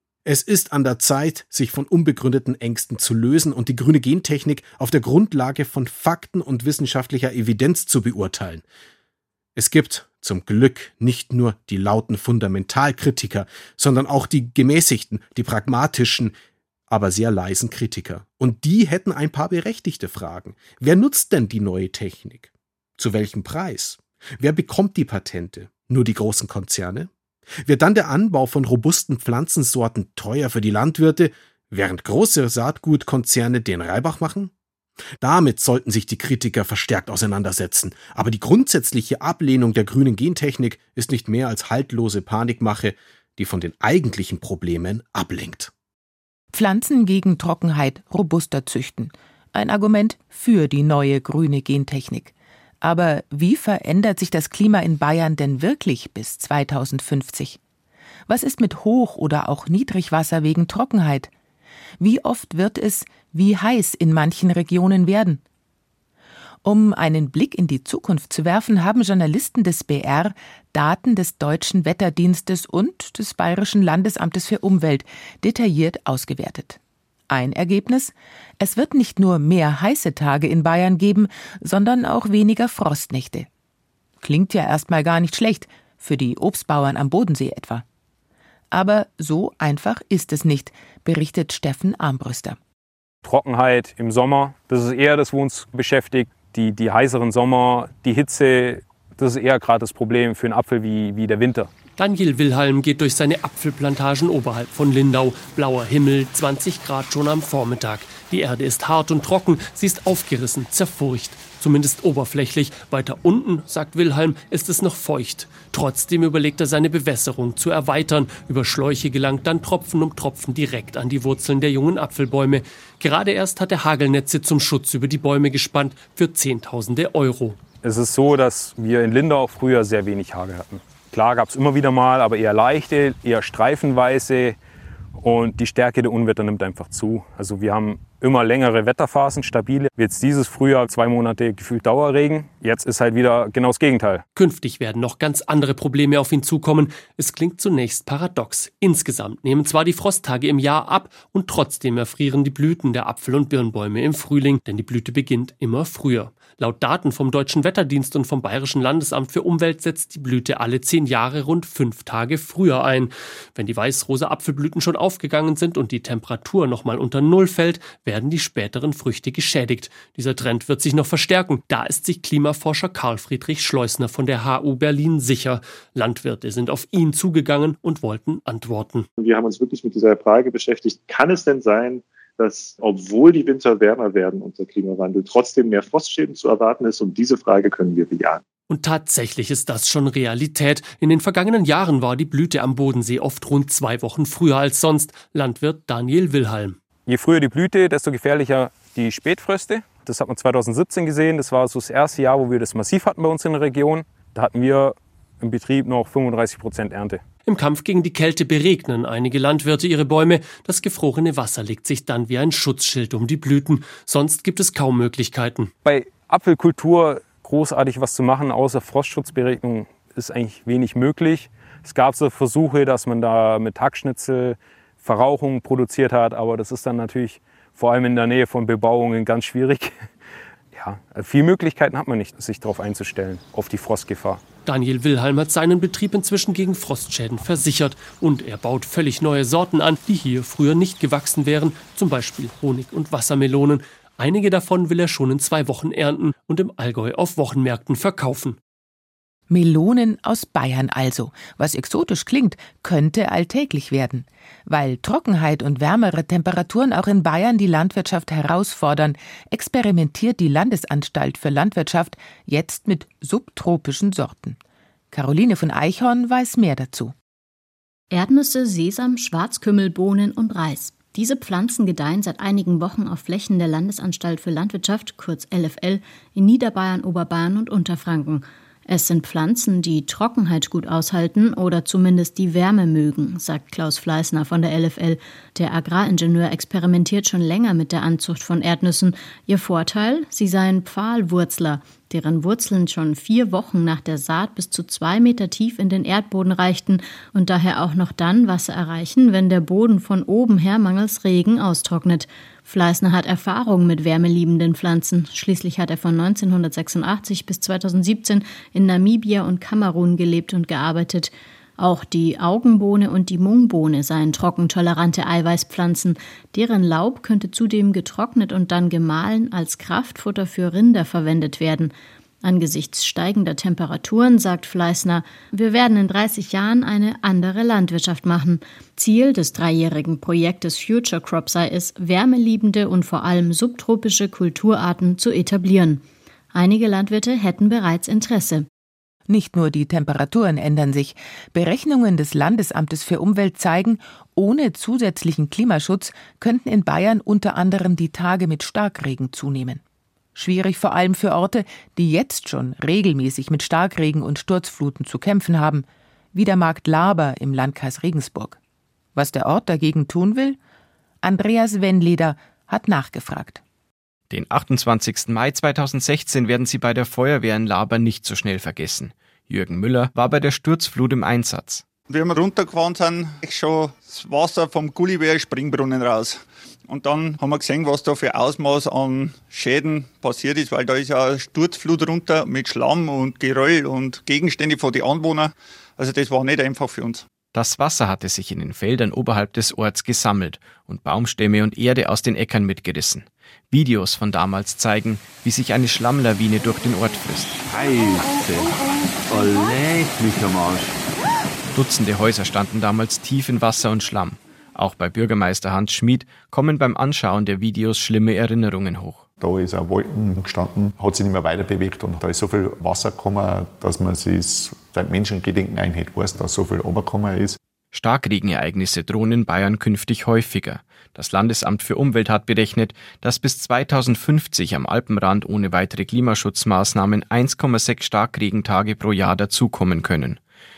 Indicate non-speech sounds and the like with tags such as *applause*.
Es ist an der Zeit, sich von unbegründeten Ängsten zu lösen und die grüne Gentechnik auf der Grundlage von Fakten und wissenschaftlicher Evidenz zu beurteilen. Es gibt zum Glück nicht nur die lauten Fundamentalkritiker, sondern auch die gemäßigten, die pragmatischen, aber sehr leisen Kritiker. Und die hätten ein paar berechtigte Fragen. Wer nutzt denn die neue Technik? Zu welchem Preis? Wer bekommt die Patente? Nur die großen Konzerne? Wird dann der Anbau von robusten Pflanzensorten teuer für die Landwirte, während große Saatgutkonzerne den Reibach machen? Damit sollten sich die Kritiker verstärkt auseinandersetzen, aber die grundsätzliche Ablehnung der grünen Gentechnik ist nicht mehr als haltlose Panikmache, die von den eigentlichen Problemen ablenkt. Pflanzen gegen Trockenheit robuster züchten. Ein Argument für die neue grüne Gentechnik. Aber wie verändert sich das Klima in Bayern denn wirklich bis 2050? Was ist mit Hoch- oder auch Niedrigwasser wegen Trockenheit? Wie oft wird es wie heiß in manchen Regionen werden? Um einen Blick in die Zukunft zu werfen, haben Journalisten des BR Daten des Deutschen Wetterdienstes und des Bayerischen Landesamtes für Umwelt detailliert ausgewertet. Ein Ergebnis? Es wird nicht nur mehr heiße Tage in Bayern geben, sondern auch weniger Frostnächte. Klingt ja erstmal gar nicht schlecht, für die Obstbauern am Bodensee etwa. Aber so einfach ist es nicht, berichtet Steffen Armbrüster. Trockenheit im Sommer, das ist eher das, was uns beschäftigt. Die, die heißeren Sommer, die Hitze, das ist eher gerade das Problem für einen Apfel wie, wie der Winter. Daniel Wilhelm geht durch seine Apfelplantagen oberhalb von Lindau. Blauer Himmel, 20 Grad schon am Vormittag. Die Erde ist hart und trocken, sie ist aufgerissen, zerfurcht. Zumindest oberflächlich. Weiter unten, sagt Wilhelm, ist es noch feucht. Trotzdem überlegt er seine Bewässerung zu erweitern. Über Schläuche gelangt dann Tropfen um Tropfen direkt an die Wurzeln der jungen Apfelbäume. Gerade erst hat er Hagelnetze zum Schutz über die Bäume gespannt für Zehntausende Euro. Es ist so, dass wir in Lindau früher sehr wenig Hagel hatten. Klar gab es immer wieder mal, aber eher leichte, eher streifenweise. Und die Stärke der Unwetter nimmt einfach zu. Also wir haben immer längere Wetterphasen, stabile. Jetzt dieses Frühjahr zwei Monate gefühlt Dauerregen. Jetzt ist halt wieder genau das Gegenteil. Künftig werden noch ganz andere Probleme auf ihn zukommen. Es klingt zunächst paradox. Insgesamt nehmen zwar die Frosttage im Jahr ab und trotzdem erfrieren die Blüten der Apfel- und Birnbäume im Frühling, denn die Blüte beginnt immer früher. Laut Daten vom Deutschen Wetterdienst und vom Bayerischen Landesamt für Umwelt setzt die Blüte alle zehn Jahre rund fünf Tage früher ein. Wenn die weiß-rosa Apfelblüten schon aufgegangen sind und die Temperatur nochmal unter Null fällt, werden die späteren Früchte geschädigt. Dieser Trend wird sich noch verstärken. Da ist sich Klimaforscher Karl Friedrich Schleusner von der HU Berlin sicher. Landwirte sind auf ihn zugegangen und wollten Antworten. Wir haben uns wirklich mit dieser Frage beschäftigt. Kann es denn sein, dass obwohl die Winter wärmer werden unter Klimawandel, trotzdem mehr Frostschäden zu erwarten ist. Und diese Frage können wir bejahen. Und tatsächlich ist das schon Realität. In den vergangenen Jahren war die Blüte am Bodensee oft rund zwei Wochen früher als sonst. Landwirt Daniel Wilhelm. Je früher die Blüte, desto gefährlicher die Spätfröste. Das hat man 2017 gesehen. Das war so das erste Jahr, wo wir das massiv hatten bei uns in der Region. Da hatten wir im Betrieb noch 35 Prozent Ernte. Im Kampf gegen die Kälte beregnen einige Landwirte ihre Bäume. Das gefrorene Wasser legt sich dann wie ein Schutzschild um die Blüten. Sonst gibt es kaum Möglichkeiten. Bei Apfelkultur großartig was zu machen, außer Frostschutzberegnung, ist eigentlich wenig möglich. Es gab so Versuche, dass man da mit Hackschnitzel Verrauchung produziert hat, aber das ist dann natürlich vor allem in der Nähe von Bebauungen ganz schwierig. *laughs* Ja, viele Möglichkeiten hat man nicht, sich darauf einzustellen, auf die Frostgefahr. Daniel Wilhelm hat seinen Betrieb inzwischen gegen Frostschäden versichert und er baut völlig neue Sorten an, die hier früher nicht gewachsen wären, zum Beispiel Honig- und Wassermelonen. Einige davon will er schon in zwei Wochen ernten und im Allgäu auf Wochenmärkten verkaufen. Melonen aus Bayern also. Was exotisch klingt, könnte alltäglich werden. Weil Trockenheit und wärmere Temperaturen auch in Bayern die Landwirtschaft herausfordern, experimentiert die Landesanstalt für Landwirtschaft jetzt mit subtropischen Sorten. Caroline von Eichhorn weiß mehr dazu. Erdnüsse, Sesam, Schwarzkümmelbohnen und Reis. Diese Pflanzen gedeihen seit einigen Wochen auf Flächen der Landesanstalt für Landwirtschaft, kurz LFL, in Niederbayern, Oberbayern und Unterfranken. Es sind Pflanzen, die Trockenheit gut aushalten oder zumindest die Wärme mögen, sagt Klaus Fleißner von der LFL. Der Agraringenieur experimentiert schon länger mit der Anzucht von Erdnüssen. Ihr Vorteil? Sie seien Pfahlwurzler, deren Wurzeln schon vier Wochen nach der Saat bis zu zwei Meter tief in den Erdboden reichten und daher auch noch dann Wasser erreichen, wenn der Boden von oben her mangels Regen austrocknet. Fleißner hat Erfahrung mit wärmeliebenden Pflanzen. Schließlich hat er von 1986 bis 2017 in Namibia und Kamerun gelebt und gearbeitet. Auch die Augenbohne und die Mungbohne seien trockentolerante Eiweißpflanzen. Deren Laub könnte zudem getrocknet und dann gemahlen als Kraftfutter für Rinder verwendet werden. Angesichts steigender Temperaturen, sagt Fleißner, wir werden in 30 Jahren eine andere Landwirtschaft machen. Ziel des dreijährigen Projektes Future Crop sei es, wärmeliebende und vor allem subtropische Kulturarten zu etablieren. Einige Landwirte hätten bereits Interesse. Nicht nur die Temperaturen ändern sich. Berechnungen des Landesamtes für Umwelt zeigen, ohne zusätzlichen Klimaschutz könnten in Bayern unter anderem die Tage mit Starkregen zunehmen. Schwierig vor allem für Orte, die jetzt schon regelmäßig mit Starkregen und Sturzfluten zu kämpfen haben, wie der Markt Laber im Landkreis Regensburg. Was der Ort dagegen tun will? Andreas Wenleder hat nachgefragt. Den 28. Mai 2016 werden Sie bei der Feuerwehr in Laber nicht so schnell vergessen. Jürgen Müller war bei der Sturzflut im Einsatz. Wie wir runtergefahren sind, schon das Wasser vom Gulliwehr Springbrunnen raus. Und dann haben wir gesehen, was da für Ausmaß an Schäden passiert ist, weil da ist ja Sturzflut runter mit Schlamm und Geröll und Gegenstände von den Anwohnern. Also das war nicht einfach für uns. Das Wasser hatte sich in den Feldern oberhalb des Orts gesammelt und Baumstämme und Erde aus den Äckern mitgerissen. Videos von damals zeigen, wie sich eine Schlammlawine durch den Ort frisst. Scheiße, oh, mich am Arsch. Dutzende Häuser standen damals tief in Wasser und Schlamm. Auch bei Bürgermeister Hans Schmid kommen beim Anschauen der Videos schlimme Erinnerungen hoch. Da ist ein Wolken gestanden, hat sich nicht mehr weiter bewegt und da ist so viel Wasser gekommen, dass man sich seit Menschengedenken eigentlich weiß, dass so viel runtergekommen ist. Starkregenereignisse drohen in Bayern künftig häufiger. Das Landesamt für Umwelt hat berechnet, dass bis 2050 am Alpenrand ohne weitere Klimaschutzmaßnahmen 1,6 Starkregentage pro Jahr dazukommen können.